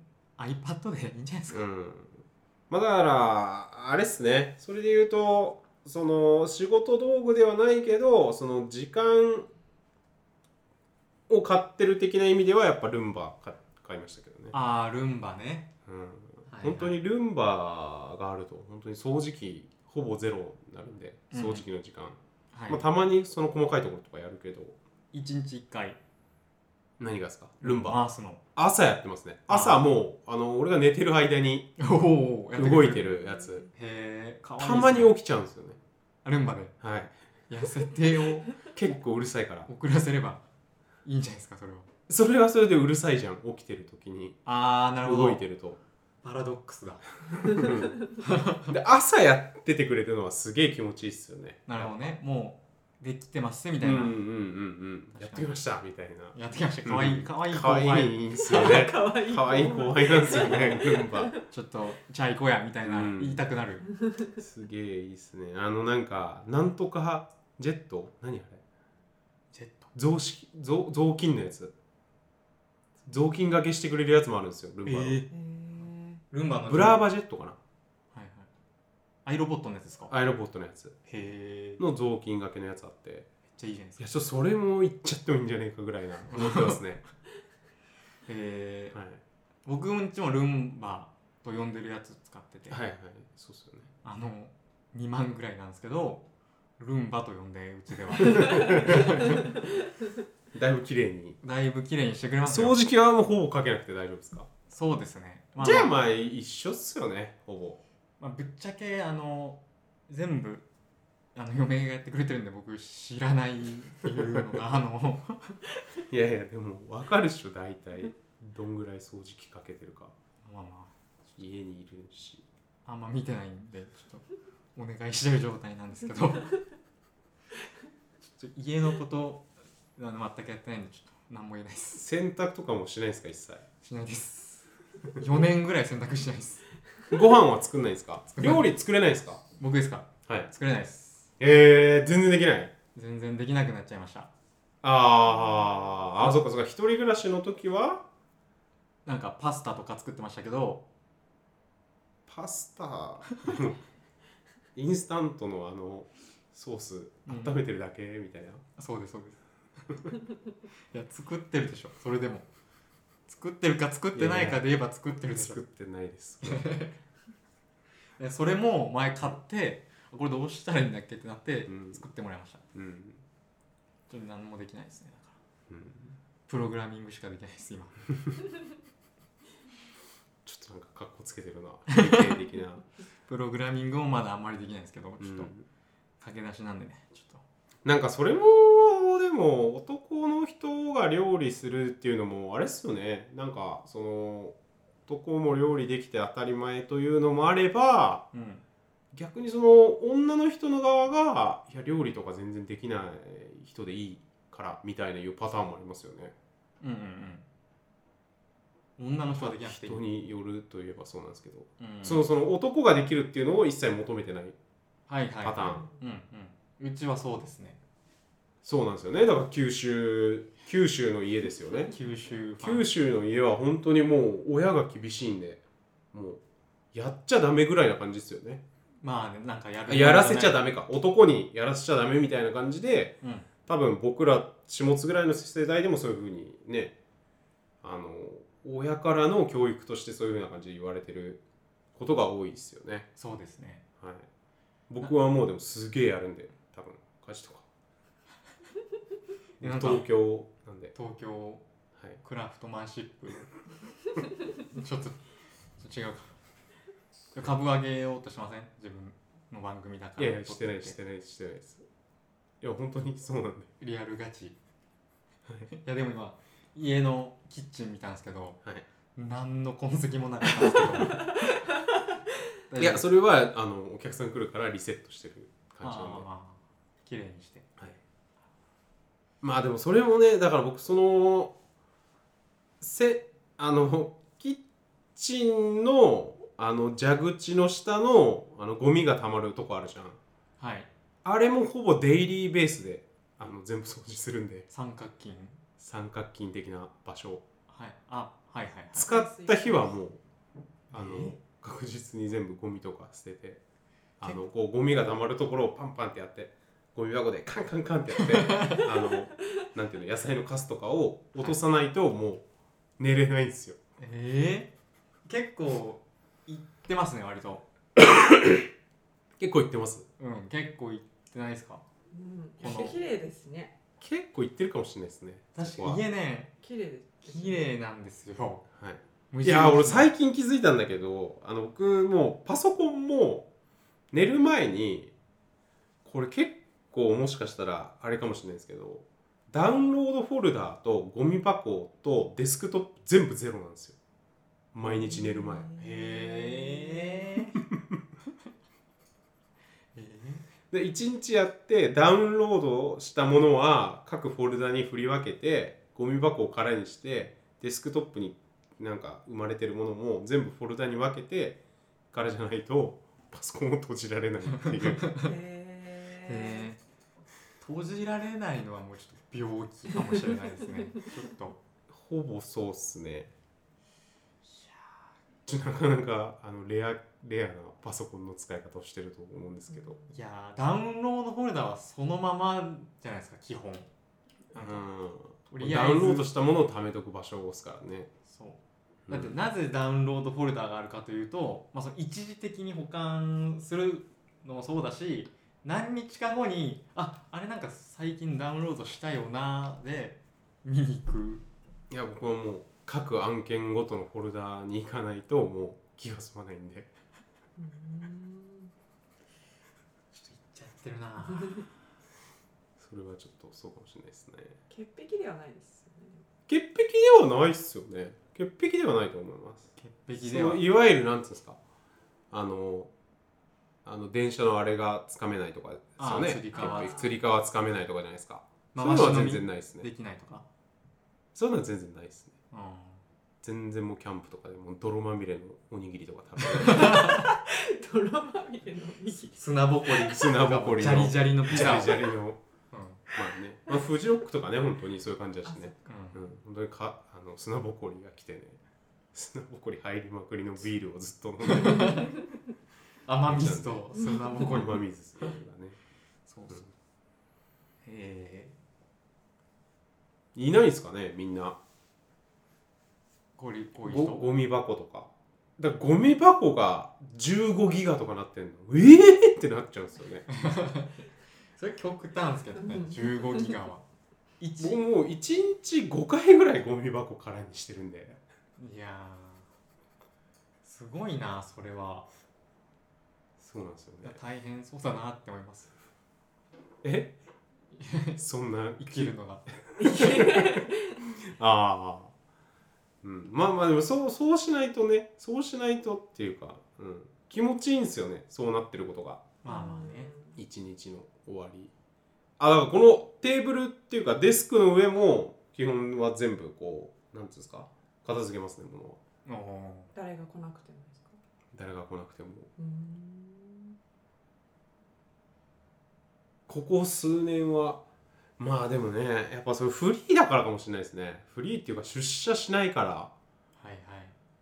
iPad でいいんじゃないですか、うん、まあだからあれっすねそれで言うとその仕事道具ではないけどその時間を買ってる的な意味ではやっぱルンバ買買いましたけどね、ああルンバね、うんはいはい本当にルンバがあると本当に掃除機ほぼゼロになるんでうん掃除機の時間、はいまあ、たまにその細かいところとかやるけど一日一回何がですかルンバ回すの朝やってますねあー朝もうあの俺が寝てる間におお動いてるやつへえかわいいたまに起起きちゃうんですよねルンバではい痩せてを結構うるさいから遅らせればいいんじゃないですかそれはそれはそれでうるさいじゃん起きてる時にああなるほど動いてるとパラドックスだで朝やっててくれてるのはすげえ気持ちいいっすよねなるほどねもうできてますみうたんいうんな、うんうんやってきましたみたいなやってきましたかわいいかわいい後輩可愛いんすよねかわいい可愛い後輩なんですよねルンバちょっとじゃあ行こうやみたいなうん言いたくなる、すげえいいっすねあのなんかなんとかジェット何あれジェット雑式雑雑巾のやつ雑巾がけしてくれるやつもあるんですよルンバの、えーえールンバのブラーバ、バジェットかなはいはい、アイロボットのやつですかアイロボットのやつへえめっの雑巾がけのやつあってちゃいいじゃないですいかやちょっとそれも言っちゃってもいいんじゃねえかぐらいな思ってます ね、へえはい、僕んちもルンバと呼んでるやつ使ってて、はいはいそうっすよねあの2万ぐらいなんですけどルンバと呼んでう ちではだいぶ綺麗にだいぶ綺麗にしてくれますよ掃除機はもうほぼかけなくて大丈夫ですか、そうですね、まじゃあまあ一緒っすよねほぼまあ、ぶっちゃけあの全部あの嫁がやってくれてるんで僕知らないっていうの があのいやいやでも分かるっしょ大体どんぐらい掃除機かけてるかまあま家にいるしああんま見てないんでちょっとお願いしてる状態なんですけ どちょっと家のことあの全くやってないんでちょっと何も言えないです洗濯とかもしないですか一切しないです4年ぐらい選択しないですご飯は作んないですかんない料理作れないですか僕ですかはい。作れないですえー、全然できない。全然できなくなっちゃいましたあー、あー、そっかそっか。一人暮らしの時は、なんかパスタとか作ってましたけどパスタ、インスタントのあの、ソース、うん温めてるだけみたいな。そうですそうです いや作ってるでしょそれでも作ってるか作ってないかで言えば作ってるでしょ作ってないです。でそれも前買ってこれどうしたらいいんだっけってなってうん作ってもらいましたうん。ちょっと何もできないですねだからうん、プログラミングしかできないです今ちょっとなんかかっこつけてるな。理系的な。プログラミングもまだあんまりできないんですけどちょっうとん駆け出しなんでねちょっなんかそれも、でも男の人が料理するっていうのもあれっすよねなんかその男も料理できて当たり前というのもあればとうん逆にその女の人の側がいや料理とか全然できない人でいいからみたいないうパターンもありますよねうんうんうん女の人はできなくていい、人によるといえばそうなんですけど、うんそのその男ができるっていうのを一切求めてないはいはいパターン、うんうんうちはそうですねそうなんですよねだから九州九州の家ですよね九州ファン九州の家は本当にもう親が厳しいんでもうやっちゃダメぐらいな感じですよねまあねなんかやるやらせちゃだダメか男にやらせちゃダメみたいな感じでうん多分僕ら下津ぐらいの世代でもそういうふうにねあの親からの教育としてそういうふうな感じで言われてることが多いですよね、そうですねはい、僕はもうでもすげえやるんで多分家事とかえなんか東京なんで、東京はい、 クラフトマンシップちょっとちょっと違うか株上げようとしません自分の番組だかいらやいやしてないしてないないしてないですいや本当にそうなんだよリアルガチいやでも今家のキッチン見たんですけどはい何の痕跡もなかったんですけ ど大丈い夫やそれはあのお客さん来るからリセットしてる感じなんであーまあ綺麗にしてはい、まあでもそれもねだから僕そのせあのキッチンのあの蛇口の下のあのゴミがたまるとこあるじゃんはいあれもほぼデイリーベースであの全部掃除するんで三角筋三角筋的な場所はいあはいはいはい使った日はもうあのえ確実に全部ゴミとか捨ててあのこうゴミがたまるところをパンパンってやってゴミ箱でカンカンカンってやって あのなんていうの野菜のカスとかを落とさないともう寝れないんですよええ結構行ってますね割と結構行ってますうん結構行ってないですかうん、この綺麗ですね。結構行ってるかもしれないですね確そかこはに家ね綺麗です。綺。麗なんですよはい無いや俺最最近気づいたんだけどあの僕もうパソコンも寝る前にこれ結構もしかしたらあれかもしれないですけどダウンロードフォルダーとゴミ箱とデスクトップ全部ゼロなんですよ毎日寝る前へええで1日やってダウンロードしたものは各フォルダに振り分けてゴミ箱を空にしてデスクトップになんか生まれてるものも全部フォルダに分けてからじゃないとパソコンを閉じられないっていう えへええ閉じられないのはもうちょっと病気かもしれないですねちょっとほぼそうっすねちょなかなかあのレアレアなパソコンの使い方をしてると思うんですけど、いやーダウンロードフォルダはそのままじゃないですか基本なんかとうん、りあえずダウンロードしたものを貯めとく場所ですからねそううんだってなぜダウンロードフォルダがあるかというと、まあ、その一時的に保管するのもそうだし何日か後にああれなんか最近ダウンロードしたよなで見に行くいや僕はもう各案件ごとのフォルダに行かないともう気が済まないんでーうんちょっと行っちゃってるなそれはちょっとそうかもしれないですね潔癖ではないですよね。潔癖ではないっすよね潔癖ではないと思います潔癖ではそのいわゆるなんつうんですかあのあの電車のあれがつかめないとかですよねあーつり革潔癖つり革つかめないとかじゃないですか、まあそういうのは足の全み然ないですねできないとか、そういうのは全然ないですねうん、全然もうキャンプとかでもう泥まみれのおにぎりとか食べる泥まみれの右。砂ぼこり砂ぼこりジのャリジャリの ピジザをャリジャリのうんまあね、まあ、フジロックとかね本当にそういう感じだしねううんん、本当にかあの砂ぼこりが来てね 砂ぼこり入りまくりのビールをずっと飲んで雨水 と砂ぼこりま水するのがねそうそうえーいないですかねみんなこりこういうご人ゴミ箱とかだからゴミ箱が15ギガとかなってんのええー、ってなっちゃうんですよねそれ極端ですけどねうん15ギガ は1僕もう1日5回ぐらいゴミ箱空にしてるんでいやーすごいなそれはそうなんですよね大変そうだなって思いますえ そんな生きるのがああ、うん、まあまあでもそうそうしないとねそうしないとっていうか、うん、気持ちいいんですよねそうなってることがまあまあね一日の終わりあだからこのテーブルっていうかデスクの上も基本は全部こうなんつうんですか片付けますねものはおー誰が来なくてもですか。誰が来なくてもうーん。ここ数年はまあでもねやっぱそれフリーだからかもしれないですねフリーっていうか出社しないからはいはい